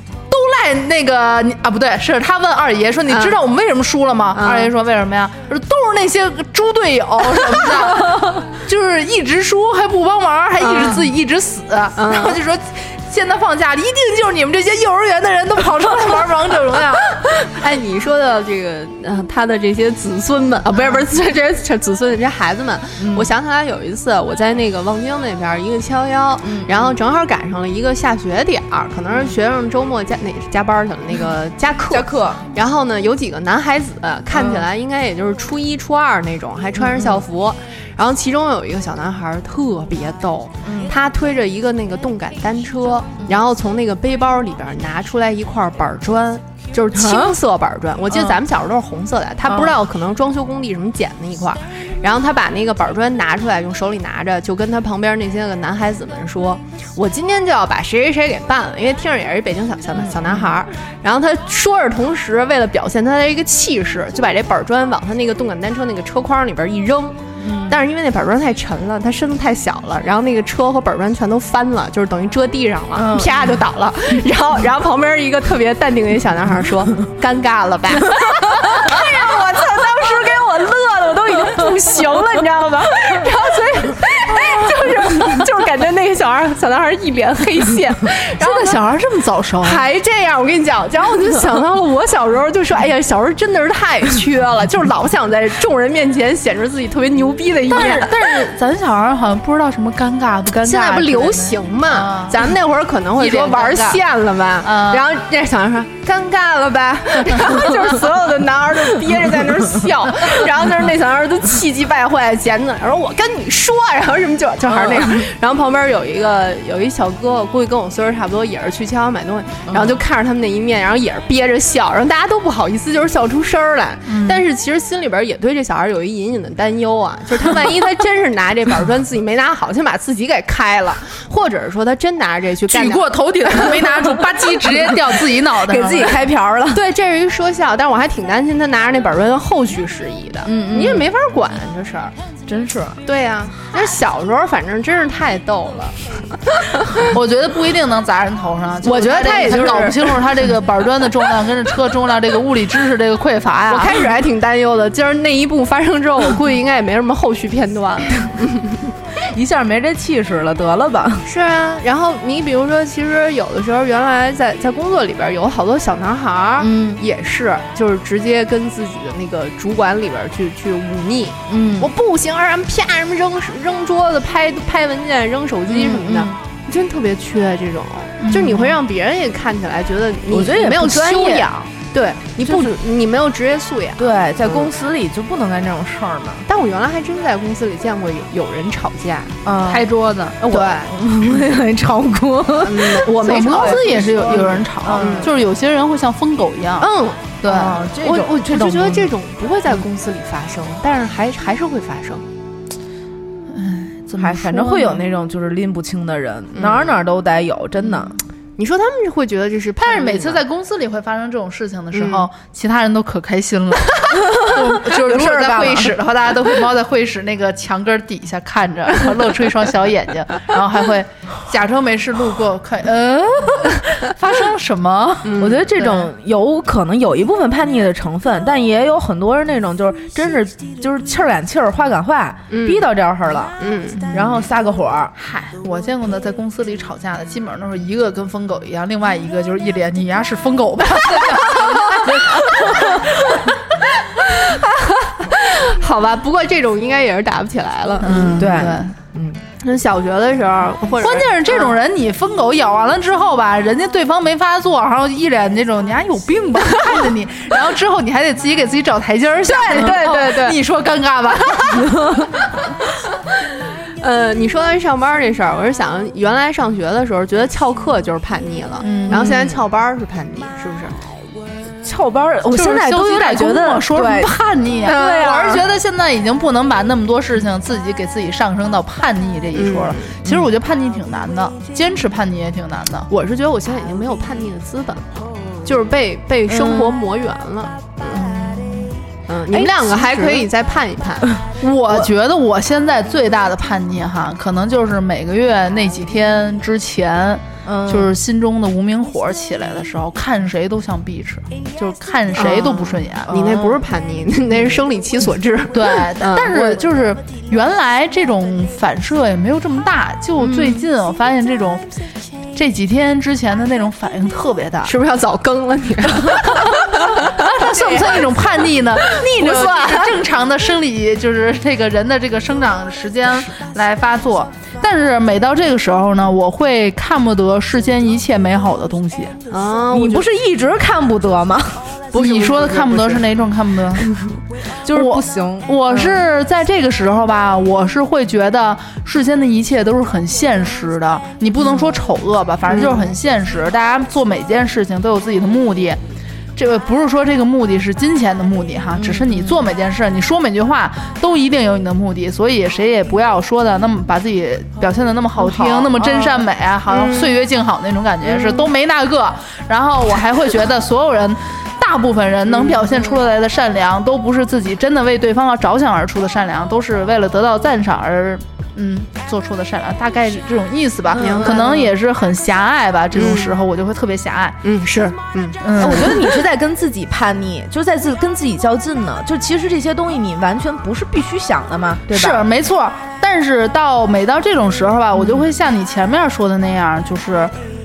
都赖那个你啊，不对，是他问二爷说：“你知道我们为什么输了吗？”二爷说：“为什么呀？”说都是那些猪队友什么的，就是一直输还不帮忙，还一直自己一直死，然后就说。现在放假了，一定就是你们这些幼儿园的人都跑出来玩王者荣 耀。哎，你说的这个，呃，他的这些子孙们啊，不是不是，这这这子孙，这孩子们，我想起来有一次我在那个望京那边儿一个七幺幺，然后正好赶上了一个下学点儿，可能是学生周末加那加班儿去了，那个加课下课，然后呢，有几个男孩子看起来应该也就是初一、初二那种，还穿着校服。然后其中有一个小男孩儿特别逗，他推着一个那个动感单车，然后从那个背包里边拿出来一块板砖。就是青色板砖，我记得咱们小时候都是红色的，他不知道可能装修工地什么捡的一块儿，然后他把那个板砖拿出来，用手里拿着，就跟他旁边那些个男孩子们说：“我今天就要把谁谁谁给办了。”因为听着也是一北京小小小男孩儿。然后他说着，同时为了表现他的一个气势，就把这板砖往他那个动感单车那个车筐里边一扔。但是因为那板砖太沉了，他身子太小了，然后那个车和板砖全都翻了，就是等于遮地上了，啪就倒了。然后，然后旁边一个特别淡定的一小男孩说：“尴尬了吧？”哎呀，我操！啊当时给我乐的，我都已经不行了，你知道吗？然后所以。 就是就是感觉那个小孩小男孩一脸黑线，然后现在小孩这么早熟，还这样，我跟你讲，然后我就想到了我小时候，就说，哎呀，小时候真的是太缺了，就是老想在众人面前显示自己特别牛逼的一但面是。但是咱小孩好像不知道什么尴尬不尴尬，现在不流行嘛啊？咱们那会儿可能会说玩线了吧，嗯然后那小孩说尴尬了吧， 然后就是所有的男孩都憋着在那儿 笑，然后就是那小孩都气急败坏，闲的，然后我跟你说，然后什么就就还是那样，嗯然后旁边有一个有一小哥，我估计跟我岁数差不多，也是去超市买东西，嗯然后就看着他们那一面，然后也是憋着笑，然后大家都不好意思，就是笑出声儿来，嗯但是其实心里边也对这小孩有一隐隐的担忧啊，就是他万一他真是拿这板砖自己没拿好，先把自己给开了，或者是说他真拿着这去干举点过头顶没拿住，吧唧直接掉自己脑袋上给了，自己开瓢了。 对，这是一说笑，但是我还挺担心他拿着那板砖后续事宜的。嗯你也没法管这事儿。真是。对呀、但是小时候反正真是太逗了。我觉得不一定能砸人头上。 我觉得他他也就是搞不清楚他这个板砖的重量跟这车重量，这个物理知识这个匮乏呀。我开始还挺担忧的，就是那一幕发生之后，我估计应该也没什么后续片段了。一下没这气势了，得了吧？ 是啊，然后你比如说，其实有的时候原来在在工作里边儿有好多小男孩儿，嗯也是就是直接跟自己的那个主管里边儿去去忤逆，嗯我不行，让人啪什么扔扔桌子、拍拍文件、扔手机什么的，真特别缺这种。就是你会让别人也看起嗯来觉得你我觉得也没有不专修业养，对，你不你没有职业素养。对，在公司里就不能干这种事儿嘛。但我原来还真在公司里见过有有人吵架，啊，拍桌子，对， 嗯 嗯还吵过。我没我吵们过公 司也是有嗯有人吵，就是有些人会像疯狗一样。嗯，对，哦这我种我我这就种觉得这种不会在公司里发生，但是还还是会发生。怎么还反正会有说呢。那种就是拎不清的人，哪儿哪儿都得有，真的。你说他们会觉得这是叛逆但吗，是每次在公司里会发生这种事情的时候，嗯其他人都可开心 了。就就是如事果儿在干会了议室的话，大家都会猫在会议室那个墙根儿底下看着，然后露出一双小眼睛， 然后 还会假装没事路过看，嗯， 发生了什么？嗯我觉得嗯这种有可能有一部分叛逆的成分，但也有很多是那种就是真是就是气儿赶气儿，话赶话，逼到这儿了，嗯，然后撒个火儿，嗨，我见过的在公司里吵架的，基本上都是一个跟疯狗一样，另外一个就是一脸你丫是疯狗吧？ 好吧，不过这种应该也是打不起来了。嗯对那小学的时候，或者关键是这种人，你疯狗咬完了之后吧，人家对方没发作，然后一脸那种你还有病吧，看着你，然后之后你还得自己给自己找台阶儿下。对对对对 你说尴尬吧？呃，你说完上班这事儿，我是想原来上学的时候觉得翘课就是叛逆了，然后现在翘班是叛逆，是不是？翘班儿，我就是现在休都息有点代觉工得嘛说什么对叛逆啊？ 对啊我是觉得现在已经不能把那么多事情自己给自己上升到叛逆这一说了。嗯其实我觉得叛逆挺难的，坚持叛逆也挺难的。我是觉得我现在已经没有叛逆的资本了，就是被被生活磨圆了。嗯，哎你们两个还可以再盼一盼。我觉得我现在最大的叛逆哈，可能就是每个月那几天之前，嗯就是心中的无名火起来的时候，看谁都像壁纸，就是看谁都不顺眼。嗯你那不是叛逆，你那是生理期所致。 对，嗯但是就是原来这种反射也没有这么大，就最近我发现这种、这几天之前的那种反应特别 大。是不是要早更了你？那算不算一种叛逆呢？ 逆着算，正常的生理就是这个人的这个生长时间来发作。但是每到这个时候呢，我会看不得世间一切美好的东西。啊，你不是一直看不得 吗？不是你说的看不得是哪种看不得？就是我不行，我是在这个时候吧，我是会觉得世间的一切都是很现实的，你不能说丑恶吧，反正就是很现实。大家做每件事情都有自己的目的。这个不是说这个目的是金钱的目的哈，只是你做每件事，你说每句话都一定有你的目的，所以谁也不要说的那么把自己表现的那么好嗯听，那么真善美，啊好像岁月静好那种感觉是都没那个。然后我还会觉得所有人。大部分人能表现出来的善良，都不是自己真的为对方要着想而出的善良，都是为了得到赞赏而嗯做出的善良，大概是这种意思吧。可能也是很狭隘吧，这种时候我就会特别狭隘。嗯，是，嗯，嗯，我觉得你是在跟自己叛逆，就是在自跟自己较劲呢。就其实这些东西你完全不是必须想 的嘛，对吧？是没错。但是到每到这种时候吧，我就会像你前面说的那样，就是